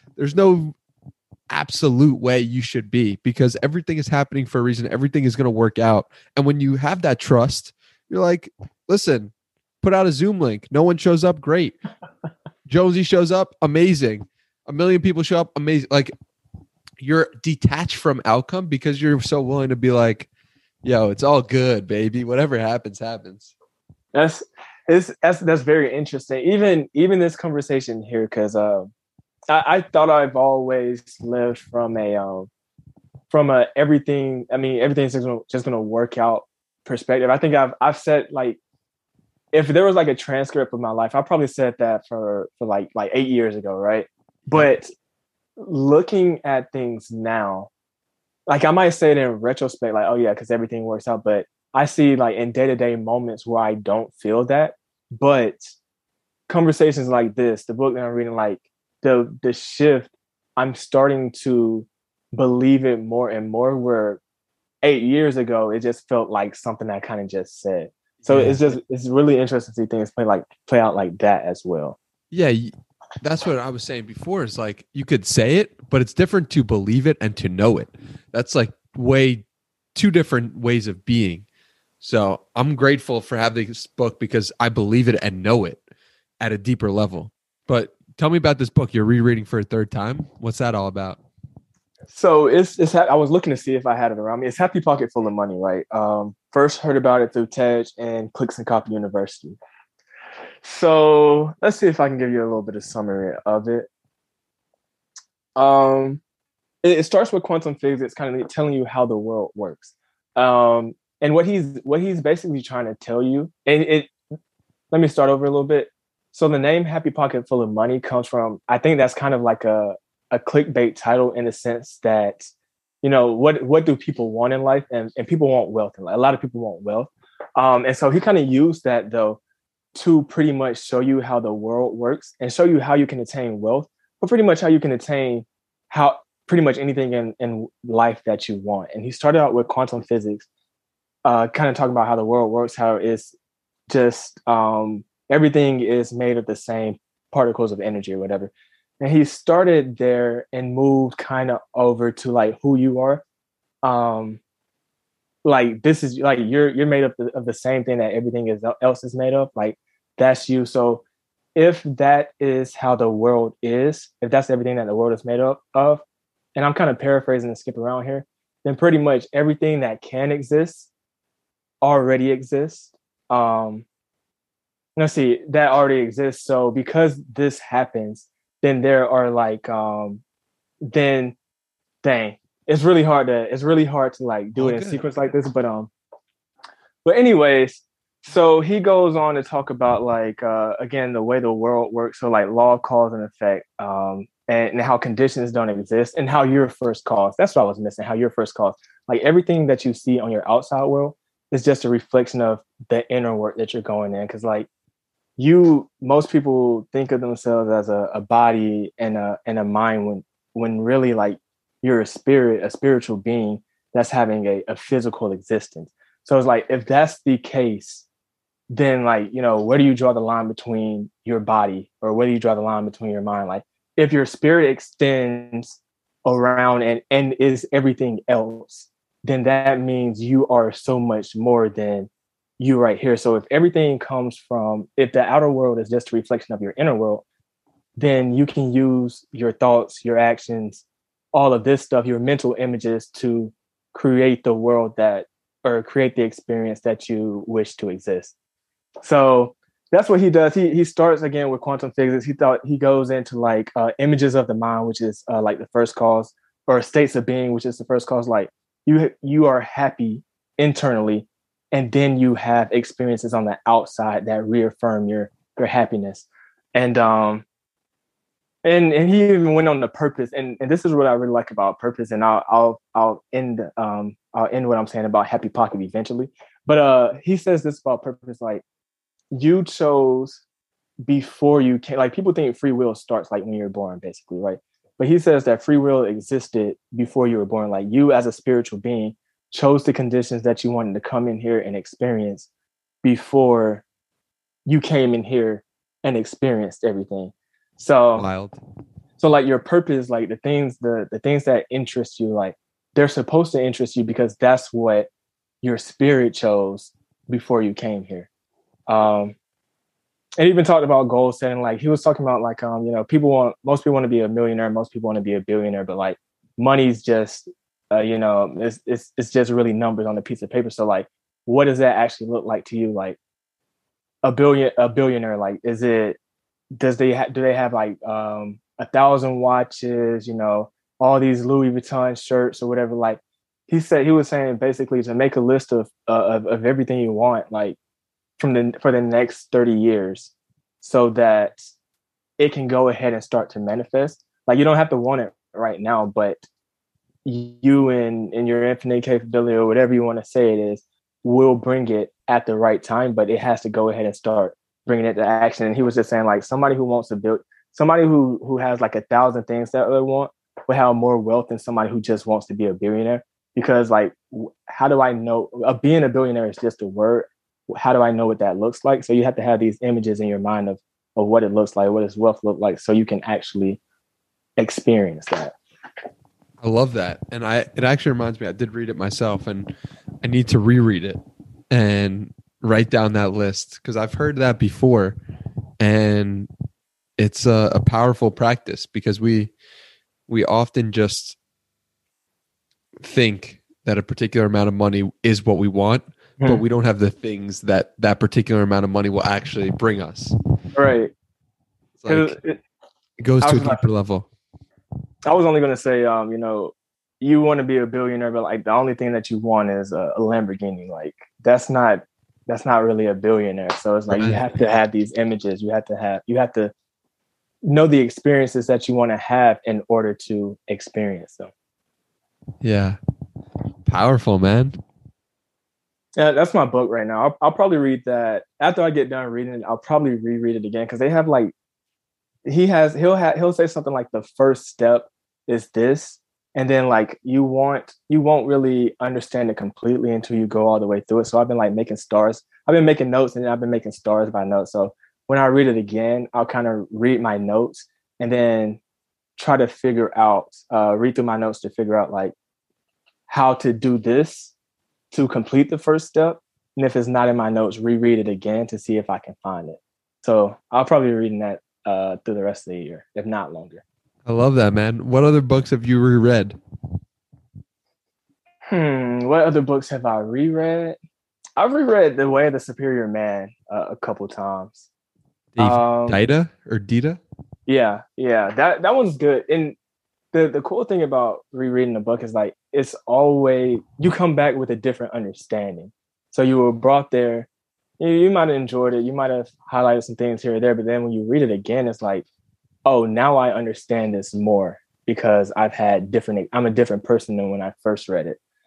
there's no absolute way you should be because everything is happening for a reason. Everything is going to work out. And when you have that trust you're like listen put out a zoom link. No one shows up. Great. Jonesy shows up. Amazing. A million people show up. Amazing. Like you're detached from outcome because you're so willing to be like yo it's all good baby. Whatever happens happens. That's it's that's that's very interesting. Even even this conversation here, because uh, I, I thought I've always lived from a um, from a everything. I mean, everything's just gonna, just gonna work out perspective. I think I've I've said like if there was like a transcript of my life, I probably said that for for like like eight years ago, right? But looking at things now, like I might say it in retrospect, like, oh yeah, because everything works out. But I see like in day-to-day moments where I don't feel that. But conversations like this, the book that I'm reading, like the the shift, I'm starting to believe it more and more. Where eight years ago, it just felt like something I kind of just said. So yeah. it's just it's really interesting to see things play like play out like that as well. Yeah, that's what I was saying before. Is like you could say it, but it's different to believe it and to know it. That's like way two different ways of being. So I'm grateful for having this book because I believe it and know it at a deeper level. But tell me about this book you're rereading for a third time. What's that all about? So it's it's I was looking to see if I had it around me. It's Happy Pocket Full of Money, right? Um, first heard about it through TED and Clicks and Copy University. So let's see if I can give you a little bit of summary of it. Um, it, it starts with quantum physics. Kind of telling you how the world works. Um, and what he's what he's basically trying to tell you. And it let me start over a little bit. So the name Happy Pocket Full of Money comes from I think that's kind of like a a clickbait title in the sense that you know what what do people want in life? And, and people want wealth and a lot of people want wealth. Um, and so he kind of used that though to pretty much show you how the world works and show you how you can attain wealth but pretty much how you can attain how pretty much anything in, in life that you want. And he started out with quantum physics uh, kind of talking about how the world works how it's just um, everything is made of the same particles of energy or whatever. And he started there and moved kind of over to like who you are. Um like this is like you're you're made up of the same thing that everything is else is made of like that's you. So if that is how the world is if that's everything that the world is made up of and i'm kind of paraphrasing and skip around here then pretty much everything that can exist already exists. Um let's see that already exists. So because this happens then there are like um then dang it's really hard to it's really hard to like do oh, it in sequence like this but um but anyways so he goes on to talk about like uh again the way the world works. So like law of cause and effect um and, and how conditions don't exist and how you're first cause that's what i was missing how you're first cause like everything that you see on your outside world is just a reflection of the inner work that you're going in. Because like you most people think of themselves as a, a body and a and a mind when when really like you're a spirit a spiritual being that's having a, a physical existence. So it's like if that's the case then like you know where do you draw the line between your body or where do you draw the line between your mind? Like if your spirit extends around and and is everything else then that means you are so much more than you right here. So if everything comes from, if the outer world is just a reflection of your inner world, then you can use your thoughts, your actions, all of this stuff, your mental images to create the world that, or create the experience that you wish to exist. So that's what he does. He he starts again with quantum physics. He thought he goes into like uh, images of the mind, which is uh, like the first cause, or states of being, which is the first cause. Like you you are happy internally and then you have experiences on the outside that reaffirm your your happiness. And um and and he even went on the purpose and, and this is what i really like about purpose and i'll i'll i'll end um i'll end what i'm saying about happy pocket eventually. But uh he says this about purpose like you chose before you came like people think free will starts like when you're born basically right? But he says that free will existed before you were born. Like you as a spiritual being chose the conditions that you wanted to come in here and experience before you came in here and experienced everything. So wild. So like your purpose, like the things, the the things that interest you, like they're supposed to interest you because that's what your spirit chose before you came here. Um and even talked about goal setting. Like he was talking about like um, you know, people want most people want to be a millionaire, most people want to be a billionaire, but like money's just uh, you know, it's, it's it's just really numbers on a piece of paper. So like, what does that actually look like to you? Like a billion, a billionaire. Like, is it? Does they ha- do they have like um a thousand watches? You know, all these Louis Vuitton shirts or whatever. Like he said, he was saying basically to make a list of uh, of, of everything you want, like from the for the next thirty years, so that it can go ahead and start to manifest. Like you don't have to want it right now, but you and and your infinite capability or whatever you want to say it is will bring it at the right time, but it has to go ahead and start bringing it to action. And he was just saying like somebody who wants to build somebody who who has like a thousand things that they want will have more wealth than somebody who just wants to be a billionaire. Because like, how do I know? Uh, being a billionaire is just a word. How do I know what that looks like? So you have to have these images in your mind of of what it looks like, what does wealth look like, so you can actually experience that. I love that, and I it actually reminds me. I did read it myself, and I need to reread it and write down that list because I've heard that before, and it's a, a powerful practice because we we often just think that a particular amount of money is what we want, mm. but hmm. we don't have the things that that particular amount of money will actually bring us. Right. Like, it, it, goes to a deeper like, level. I was only going to say, um, you know, you want to be a billionaire, but like the only thing that you want is a, a Lamborghini. Like that's not that's not really a billionaire. So it's like right. you have to have these images. You have to have you have to know the experiences that you want to have in order to experience them. Yeah. Powerful, man. Yeah, that's my book right now. I'll, I'll probably read that after I get done reading it. I'll probably reread it again because they have like he has he'll have he'll say something like the first step is this, and then like you want you won't really understand it completely until you go all the way through it. So I've been like making stars. I've been making notes and I've been making stars by notes. So when I read it again, I'll kind of read my notes and then try to figure out, uh, read through my notes to figure out like how to do this to complete the first step. And if it's not in my notes, reread it again to see if I can find it. So I'll probably be reading that uh, through the rest of the year, if not longer. I love that, man. What other books have you reread? Hmm. What other books have I reread? I've reread The Way of the Superior Man uh, a couple times. Um, Deida or Deida? Yeah, yeah. That that one's good. And the the cool thing about rereading the book is like it's always you come back with a different understanding. So you were brought there. You, you might have enjoyed it. You might have highlighted some things here or there, but then when you read it again, it's like, oh, now I understand this more because I've had different. I'm a different person than when I first read it.